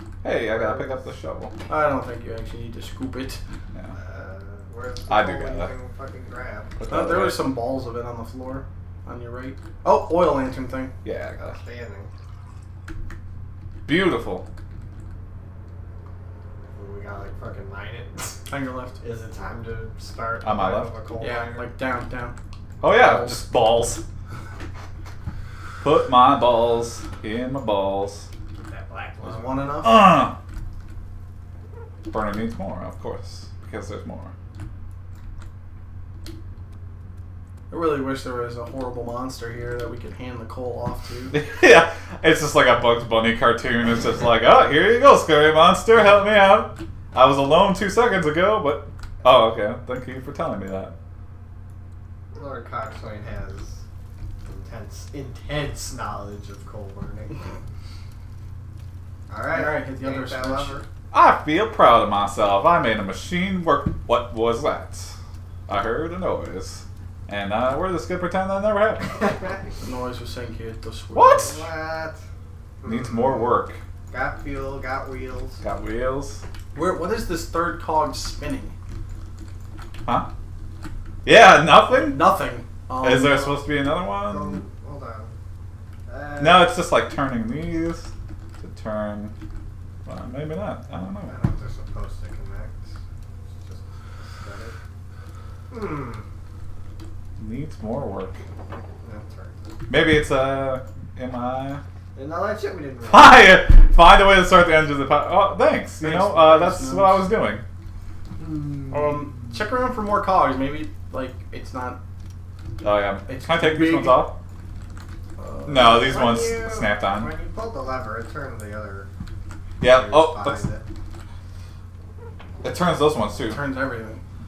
Hey, I gotta pick up the shovel. I don't think you actually need to scoop it. Yeah. Uh, where's the I do coal got you that. fucking grab? Uh, there away. were some balls of it on the floor, on your right. Oh, oil lantern thing. Yeah, I got it. Outstanding. Beautiful. We gotta like fucking mine it. On your left. Is it time to start? On my left? of a coal Yeah, miner? like down, down. Oh yeah, Balls. just balls. Put my balls in my balls. that black Was lava. one enough? Uh. Burner needs more, of course, because there's more. I really wish there was a horrible monster here that we could hand the coal off to. yeah, it's just like a Bugs Bunny cartoon. It's just like, oh, here you go, scary monster, help me out. I was alone two seconds ago, but oh, okay. Thank you for telling me that. Lord Coxswain has intense, intense knowledge of coal burning. All right, All right, hit the other switch. lever. I feel proud of myself. I made a machine work. What was that? I heard a noise, and uh, we're just gonna pretend that never happened. The noise was saying hit the switch. What? what? Needs more work. Got fuel, got wheels. Got wheels, Where? What is this third cog spinning? huh? Yeah, nothing. Nothing. Um, Is there supposed to be another one? Um, hold on. Uh, No, it's just like turning these to turn. Well, maybe not. I don't know. I know. don't know if they're supposed to connect. It's just better. Hmm. Needs more work. That's right. Maybe it's uh, am I? And all that shit we didn't. Fire! Find a way to start the engines. Of po- oh, thanks. You Thanks, know, uh, that's no. what I was doing. Hmm. Um, check around for more cogs. Maybe like it's not. Oh yeah. It's Can I take these ones off? Uh, No, these ones you- snapped on. When you pull the lever, it turns the other. Yeah. Oh, behind that's, it. it turns those ones too. turns everything.